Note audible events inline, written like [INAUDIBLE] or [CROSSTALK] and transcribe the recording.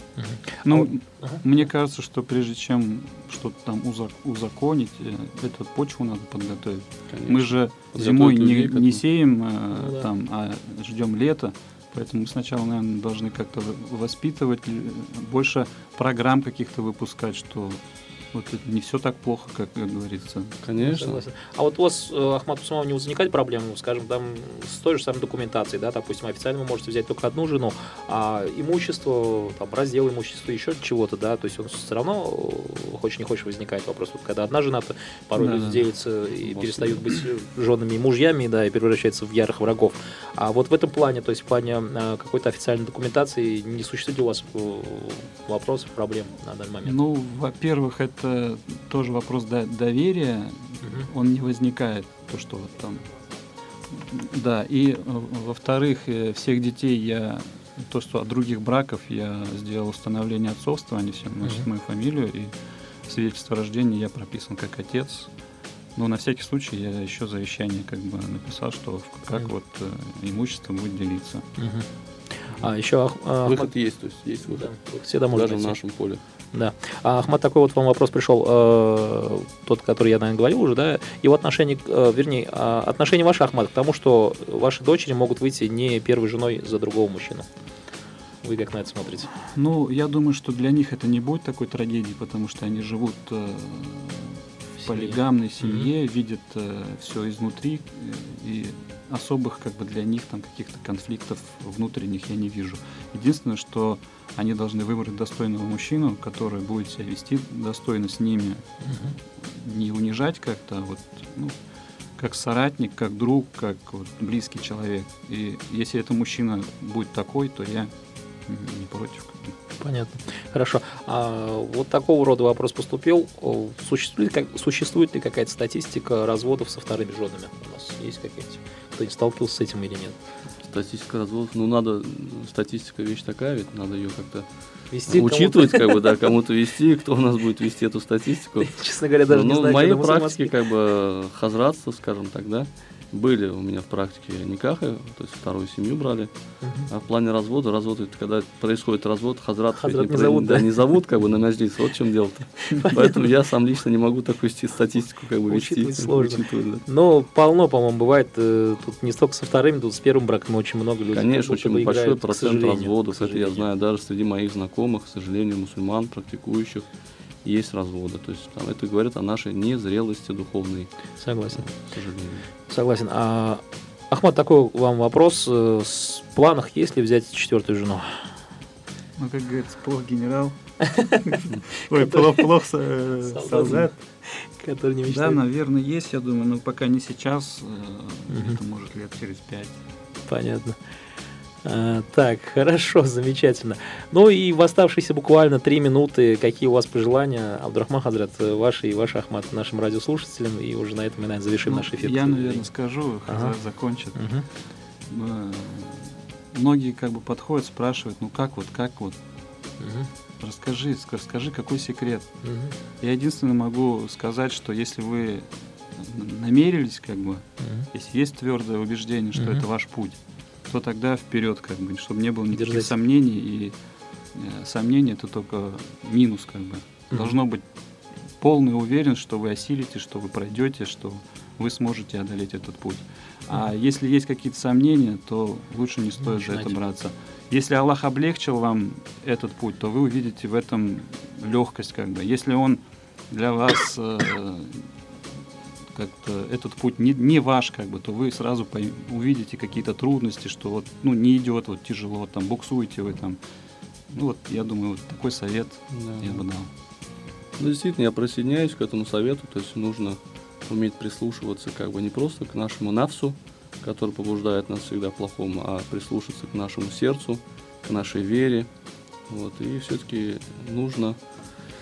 Ну, А Ага. мне кажется, что прежде чем что-то там узак- узаконить, э, эту почву надо подготовить. Конечно. Мы же зимой не, не сеем, э, Ну да. там, а ждем лета. Поэтому мы сначала, наверное, должны как-то воспитывать, э, больше программ каких-то выпускать, что вот это не все так плохо, как говорится. Конечно. А вот у вас, э, Ахмат Усманов, не возникает проблем, ну, скажем, там, с той же самой документацией, да, допустим, официально вы можете взять только одну жену, а имущество, там, раздел имущества, еще чего-то, да, то есть он все равно, э, хочешь не хочешь, возникает вопрос, вот когда одна жена -то порой Да, люди да. делятся и Вот. перестают быть женами и мужьями, да, и превращаются в ярых врагов. А вот в этом плане, то есть в плане э, какой-то официальной документации, не существует ли у вас э, вопросов, проблем на данный момент? Ну, во-первых, это тоже вопрос до- доверия. Мгм. Он не возникает, то, что вот там. Да, и э, во-вторых, э, всех детей я то, что от других браков я сделал установление отцовства, они все носят Мгм. мою фамилию, и свидетельство о рождении я прописан как отец. Но на всякий случай я еще завещание как бы написал, что в- как Мгм. вот э, имущество будет делиться. Мгм. А еще Ах- а, Ахмат- Выход есть, то есть есть Да, выход. всегда можно Даже в найти. нашем поле. Да. А, Ахмат, такой вот вам вопрос пришел, э, тот, который я, наверное, говорил уже, да, его отношение, э, вернее, а, отношение ваше, Ахмат, к тому, что ваши дочери могут выйти не первой женой за другого мужчину. Вы как на это смотрите? Ну, я думаю, что для них это не будет такой трагедии, потому что они живут э, в полигамной семье, видят все изнутри, э, и особых как бы для них там каких-то конфликтов внутренних я не вижу. Единственное, что они должны выбрать достойного мужчину, который будет себя вести достойно с ними, не унижать как-то, а вот, ну, как соратник, как друг, как вот близкий человек. И если это мужчина будет такой, то я не против. Понятно. Хорошо. А вот такого рода вопрос поступил. Существует, как, существует ли какая-то статистика разводов со вторыми женами? У нас есть какие-то? Кто-нибудь сталкивался с этим или нет? Статистика разводов. Ну, надо, статистика вещь такая, ведь надо ее как-то Вести учитывать, как бы, да, кому-то вести, кто у нас будет вести эту статистику. [LAUGHS] Честно говоря, даже не ну, знаю, в моей практике, как бы, хазратство, скажем так, да, были у меня в практике никахи, то есть вторую семью брали. Мгм. А в плане развода, развод, это когда происходит развод, хазрат, Хазрат не про- зовут, да? не зовут, как бы, на мяждис, вот в чем дело-то. Поэтому я сам лично не могу такую статистику, как бы, вести. Сложно. учитывать, да. Но полно, по-моему, бывает, э, тут не столько со вторыми, тут с первым браком очень много людей. Конечно, очень большой процент разводов. Это я знаю даже среди моих знакомых, к сожалению, мусульман, практикующих, есть разводы. То есть там это говорит о нашей незрелости духовной, Согласен. к сожалению. Согласен. А, Ахмат, такой вам вопрос. э, С в планах есть ли взять четвертую жену? Ну, как говорится, плох генерал. [LAUGHS] Ой, плох, плох э, Солдат. Который не Да, мечтает? наверное, есть, я думаю, но пока не сейчас, э, где-то, может, лет через пять. Понятно. А, так, [LAUGHS] хорошо, замечательно. Ну и в оставшиеся буквально три минуты, какие у вас пожелания, Абдурахман Хазрат, э, ваши и ваш Ахмат, нашим радиослушателям, и уже на этом мы, наверное, завершим Ну, наш эфир. Я, наверное, скажу, Ага. Хазрат закончит. Мгм. Э, Многие как бы подходят, спрашивают, ну как вот, как вот, Мгм. расскажи, ска- скажи, какой секрет. Мгм. Я единственное могу сказать, что если вы намерились, как бы, Мгм. если есть твердое убеждение, что Мгм. это ваш путь, то тогда вперед, как бы, чтобы не было никаких Держать. сомнений. И э, сомнения это только минус, как бы. Мгм. Должно быть полная уверенность, что вы осилите, что вы пройдете, что вы сможете одолеть этот путь. А если есть какие-то сомнения, то лучше не стоит за это Начинать. браться. Если Аллах облегчил вам этот путь, то вы увидите в этом легкость, как бы. Если он для вас э, как-то этот путь не, не ваш, как бы, то вы сразу пойм- увидите какие-то трудности, что вот, ну, не идет, вот тяжело, там, буксуете вы там. Ну, вот, я думаю, вот такой совет Да. я бы дал. Ну, действительно, я присоединяюсь к этому совету, то есть нужно уметь прислушиваться как бы не просто к нашему навсу, который побуждает нас всегда к плохому, а прислушаться к нашему сердцу, к нашей вере. Вот, и все-таки нужно